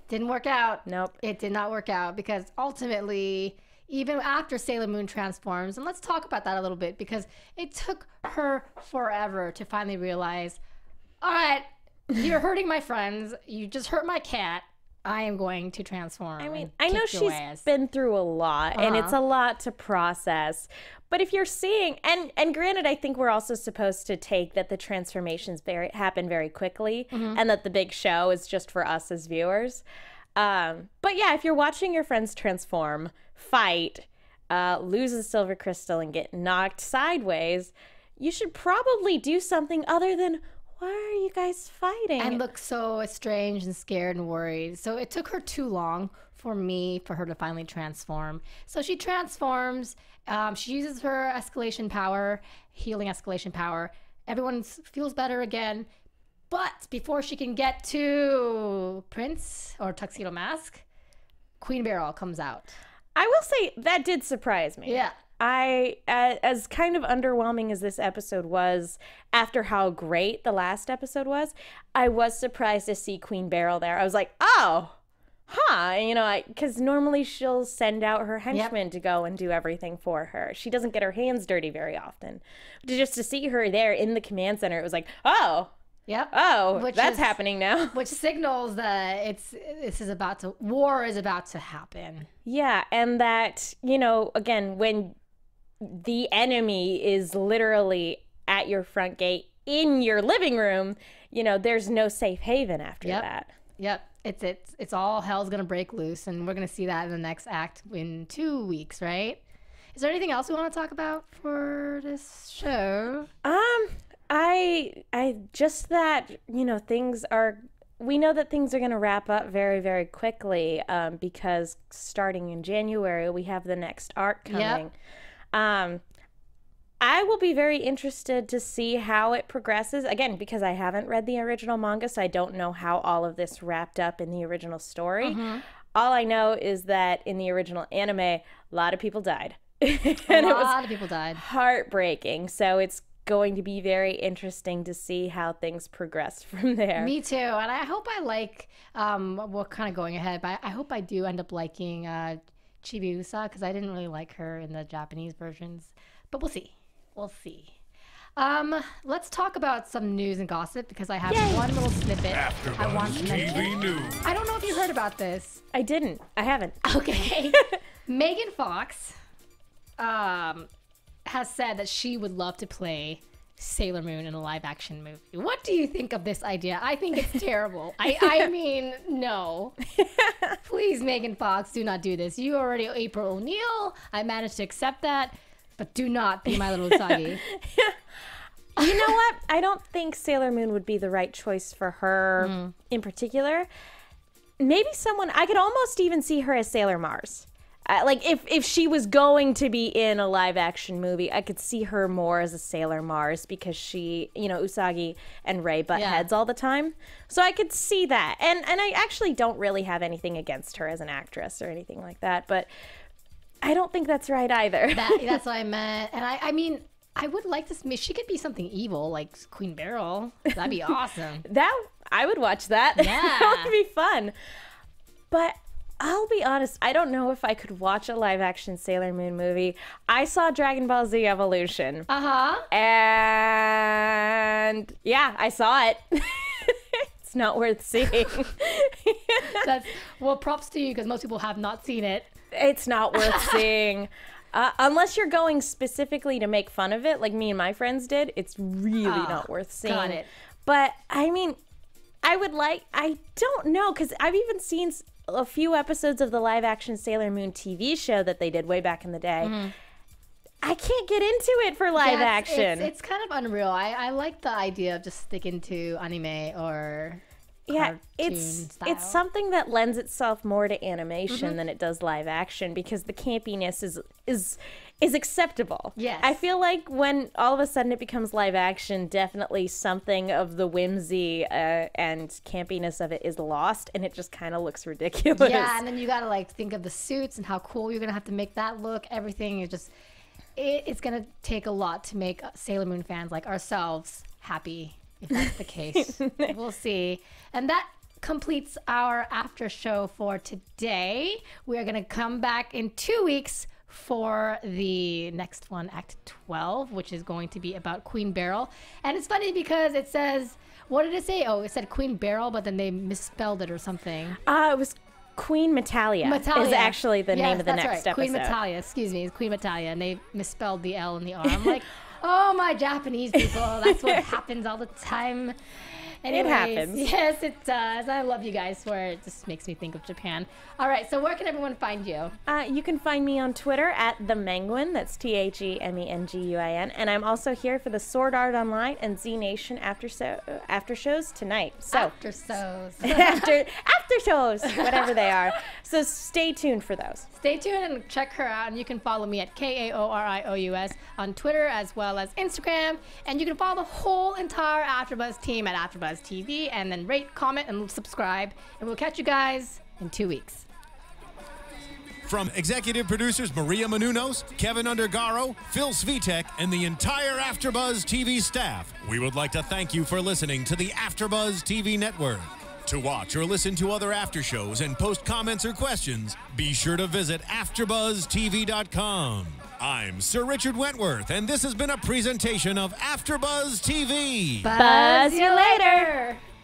didn't work out. nope. It did not work out because ultimately, even after Sailor Moon transforms, and let's talk about that a little bit because it took her forever to finally realize, all right, you're hurting my friends. You just hurt my cat. I am going to transform. I mean, I know she's ass." been through a lot and it's Uh-huh. a lot to process. But if you're seeing and and granted I think we're also supposed to take that the transformations very happen very quickly Mm-hmm. and that the big show is just for us as viewers. Um, but yeah, if you're watching your friends transform, fight, uh, lose a silver crystal and get knocked sideways, you should probably do something other than why are you guys fighting? and look so estranged and scared and worried. So it took her too long for me for her to finally transform. So she transforms. Um, she uses her escalation power, healing escalation power. Everyone feels better again. But before she can get to Prince or Tuxedo Mask, Queen Beryl comes out. I will say that did surprise me. Yeah. I, as kind of underwhelming as this episode was, after how great the last episode was, I was surprised to see Queen Beryl there. I was like, oh, huh, you know, because normally she'll send out her henchmen to go and do everything for her. She doesn't get her hands dirty very often. To just to see her there in the command center, it was like, oh, Yep. oh, Which that's is- happening now. Which signals that it's this is about to war is about to happen. Yeah, and that, you know, again, when the enemy is literally at your front gate in your living room, you know, there's no safe haven after Yep. that. Yep. It's it's it's all hell's gonna break loose, and we're gonna see that in the next act in two weeks, right? Is there anything else we want to talk about for this show? Um, I I just that you know things are. We know that things are going to wrap up very very quickly um, because starting in January we have the next arc Yep. coming. Um, I will be very interested to see how it progresses. Again, because I haven't read the original manga, so I don't know how all of this wrapped up in the original story. All I know is that in the original anime, a lot of people died. and A it was lot of people died. heartbreaking. So it's going to be very interesting to see how things progress from there. Me too, and I hope I like. Um, we're kind of going ahead, but I hope I do end up liking uh, Chibiusa because I didn't really like her in the Japanese versions. But we'll see. We'll see. Um, let's talk about some news and gossip because I have Yay. one little snippet I want to mention. News. I don't know if you heard about this. I didn't. I haven't. Okay. Megan Fox um, has said that she would love to play Sailor Moon in a live action movie. What do you think of this idea? I think it's terrible. I, I mean, no. Please, Megan Fox, do not do this. You already April O'Neil. I managed to accept that, but do not be my little Usagi. You know what? I don't think Sailor Moon would be the right choice for her Mm-hmm. in particular. Maybe someone I could almost even see her as Sailor Mars. Uh, like if if she was going to be in a live action movie, I could see her more as a Sailor Mars because she, you know, Usagi and Ray butt Yeah. heads all the time. So I could see that. And and I actually don't really have anything against her as an actress or anything like that, but I don't think that's right either. That, that's what I meant. And I, I mean, I would like to. see- She could be something evil, like Queen Beryl. That'd be awesome. That I would watch that. Yeah. that would be fun. But I'll be honest, I don't know if I could watch a live action Sailor Moon movie. I saw Dragon Ball Z Evolution. Uh huh. And yeah, I saw it. it's not worth seeing. That's well, props to you because most people have not seen it. it's not worth seeing. Uh, unless you're going specifically to make fun of it, like me and my friends did, it's really Ah, not worth seeing. got it. But I mean, I would like, I don't know, because I've even seen a few episodes of the live action Sailor Moon TV show that they did way back in the day. I can't get into it for live. Yeah, it's- action. It's, it's kind of unreal. I, I like the idea of just sticking to anime or yeah, it's style. it's something that lends itself more to animation Mm-hmm. than it does live action because the campiness is is is acceptable. Yes. I feel like when all of a sudden it becomes live action, definitely something of the whimsy uh, and campiness of it is lost, and it just kind of looks ridiculous. Yeah, and then you gotta like think of the suits and how cool you're gonna have to make that look. Everything is just it, it's gonna take a lot to make Sailor Moon fans like ourselves happy. If that's the case, we'll see. And that completes our after show for today. We are gonna come back in two weeks for the next one, Act 12, which is going to be about Queen Beryl. And it's funny because it says, what did it say? Oh, it said Queen Beryl, but then they misspelled it or something. Uh, it was Queen Metalia. Metalia is actually the Yes, name of the that's next right. Queen episode. Metalia, excuse me, Queen Metalia, and they misspelled the L and the R. I'm like, oh my Japanese people, that's what happens all the time. Anyways, it happens. Yes, it does. I love you guys for it. Just makes me think of Japan. All right, so where can everyone find you? Uh, you can find me on Twitter at the Menguin. That's T H E M E N G U I N, and I'm also here for the Sword Art Online and Z Nation after so after shows tonight. So After so's. after after shows, whatever they are. So stay tuned for those. Stay tuned and check her out. And you can follow me at K A O R I O U S on Twitter as well as Instagram. And you can follow the whole entire AfterBuzz team at AfterBuzz TV. And then rate, comment, and subscribe. And we'll catch you guys in two weeks. From executive producers Maria Menounos, Kevin Undergaro, Phil Svitek, and the entire AfterBuzz TV staff, we would like to thank you for listening to the AfterBuzz TV network. To watch or listen to other after shows and post comments or questions, be sure to visit AfterBuzzTV.com. I'm Sir Richard Wentworth, and this has been a presentation of AfterBuzz TV. Buzz you later.